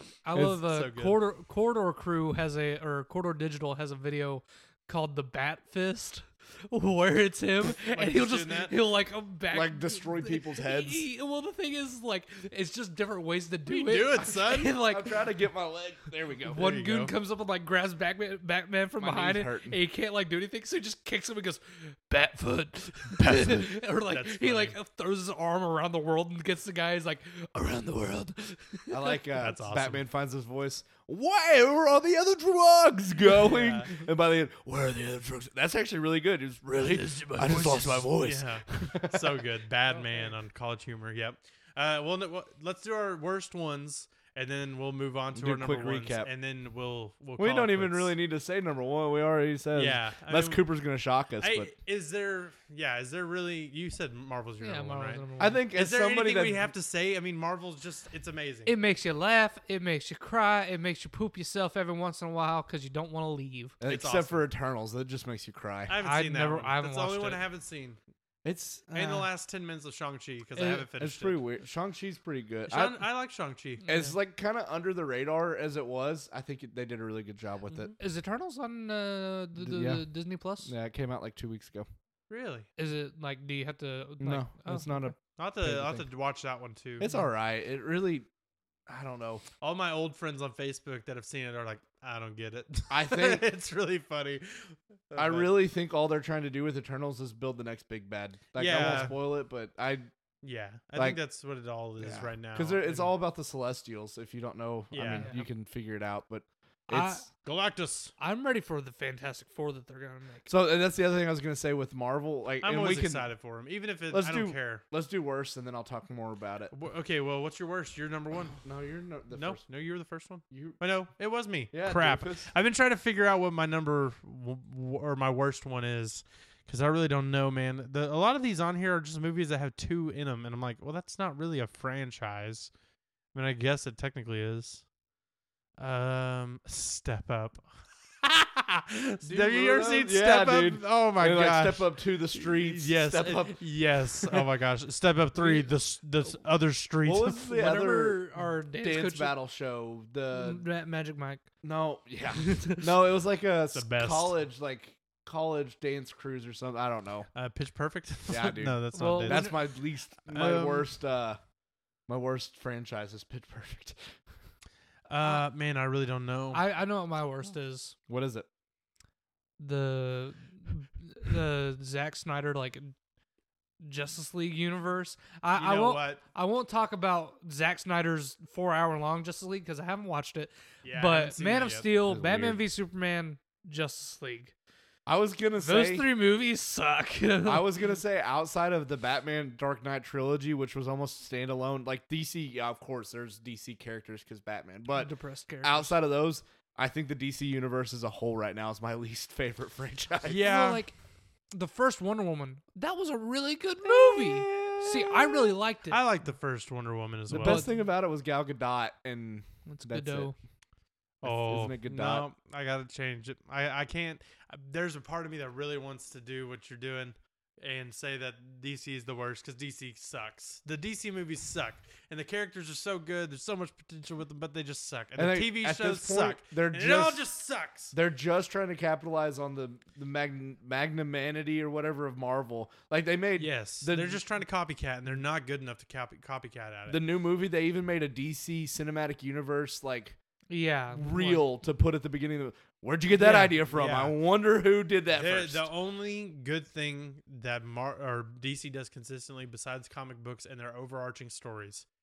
I It's love uh, so good. corridor corridor crew has a or corridor digital has a video called the Bat Fist. Where it's him, and he'll just shooting that? he'll like um, back Like, destroy people's heads? He- he- well, the thing is, like, it's just different ways to do you it. doing, son? And, I'm like, trying to get my leg. There we go. one you goon go. comes up and like grabs Batman, Batman from My behind knee's it, hurting. and he can't like do anything, so he just kicks him and goes Batfoot, Batfoot, or like That's he like throws his arm around the world and gets the guy. He's like "Oh, around the world. I like uh, That's awesome. Batman finds his voice. Where are all the other drugs going? Yeah. And by the end, where are the other drugs? That's actually really good. It's really. I just lost my voice. Yeah. so good. Bad man on College Humor. Yep. Uh, well, no, well, let's do our worst ones, and then we'll move on to Do a our number quick ones, recap. and then we'll we'll. We call don't it even quits. really need to say number one. We already said. Yeah, I Unless mean- Cooper's gonna shock us, Hey, but is there? Yeah, is there really? You said Marvel's your Yeah, number one, Marvel's right? number I one. think as Is there somebody anything that we have to say? I mean, Marvel's just—it's amazing. It makes you laugh. It makes you cry. It makes you poop yourself every once in a while because you don't want to leave. Uh, It's except for Eternals, that just makes you cry. I haven't I'd seen never- that. One. I haven't That's the only watched one it. I haven't seen. it's and the uh, last ten minutes of Shang Chi because I it- haven't it's finished pretty it. weird. Shang Chi's pretty good. I- Shang, I, like Shang Chi. it's like kind of under the radar as it was. I think it, they did a really good job with it. Is Eternals on uh, the, D- the, yeah. the Disney Plus? Mm-hmm. Yeah, it came out like two weeks ago. Really, Is it like? Do you have to? Like, no, oh, it's not a. I'll have Pay to, the I'll have thing. to watch that one too. It's all right. It really. I don't know. All my old friends on Facebook that have seen it are like, I don't get it. I think- it's really funny. I But, really think all they're trying to do with Eternals is build the next big bad. Like I won't Yeah. spoil it, but I yeah. I like- think that's what it all is yeah. right now. because it's And all about the Celestials. If you don't know, I mean, Yeah. you can figure it out. But I- it's Galactus. I'm ready for the Fantastic Four that they're gonna make. so and that's the other thing I was gonna say with Marvel. Like, I'm and we always can excited for him, even if it, Let's I don't do- care. let's do worse, and then I'll talk more about it. Wh- Okay, well, what's your worst? You're number one. No, you're no. The no, first, no, you were the first one. you I know it was me. Yeah, crap. doofus. I've been trying to figure out what my number w- w- or my worst one is because I really don't know, man. The, a lot of these on here are just movies that have two in them, and I'm like, well, that's not really a franchise. I mean, I guess it technically is. Um, Step Up. have you you ever remember seen those? uh, Yeah, Step Up? dude. Oh my and, god! like step up to the streets. Yes, step it- up. yes. Oh my gosh, Step Up Three. The s- the s- other streets. What was the other Whatever our dance, dance coach- battle show? The Ma- Magic Mike. no, yeah, no, it was like a s- best. college like college dance cruise or something. I don't know. uh, Pitch Perfect? Yeah, dude. no, that's Well, not. Disney. That's my least, my Um, worst, uh, my worst franchise is Pitch Perfect. Uh, man, I really don't know. I, I know what my worst is. What is it? The the Zack Snyder like Justice League universe. I, you I know won't what? I won't talk about Zack Snyder's four hour long Justice League because I haven't watched it. Yeah, I haven't but seen Man that of yet. Steel, That's Batman weird. v Superman, Justice League. I was gonna Those say. three movies suck. I was gonna say outside of the Batman Dark Knight trilogy, which was almost standalone, like DC. yeah, of course, there's DC characters because Batman, but depressed character. outside of those, I think the DC universe as a whole right now is my least favorite franchise. Well, Yeah, like the first Wonder Woman, that was a really good movie. See, I really liked it. I like the first Wonder Woman as The well. best thing about it was Gal Gadot, and That's that's good though. oh, isn't it good no, I gotta change it. I I can't. uh, There's a part of me that really wants to do what you're doing and say that DC is the worst because DC sucks. The DC movies suck, and the characters are so good. There's so much potential with them, but they just suck. And I the think TV at shows this point, suck. they're and it all just- just sucks. they're just trying to capitalize on the the magn- magnanimity or whatever of Marvel. Like they made Yes, the- they're just trying to copycat, and they're not good enough to copy, copycat at it. the new movie. They even made a DC cinematic universe like Yeah, like, real to put at the beginning. of Where'd you get that Yeah, idea from? yeah. I wonder who did that They're- first. The only good thing that Mar or DC does consistently, besides comic books and their overarching stories,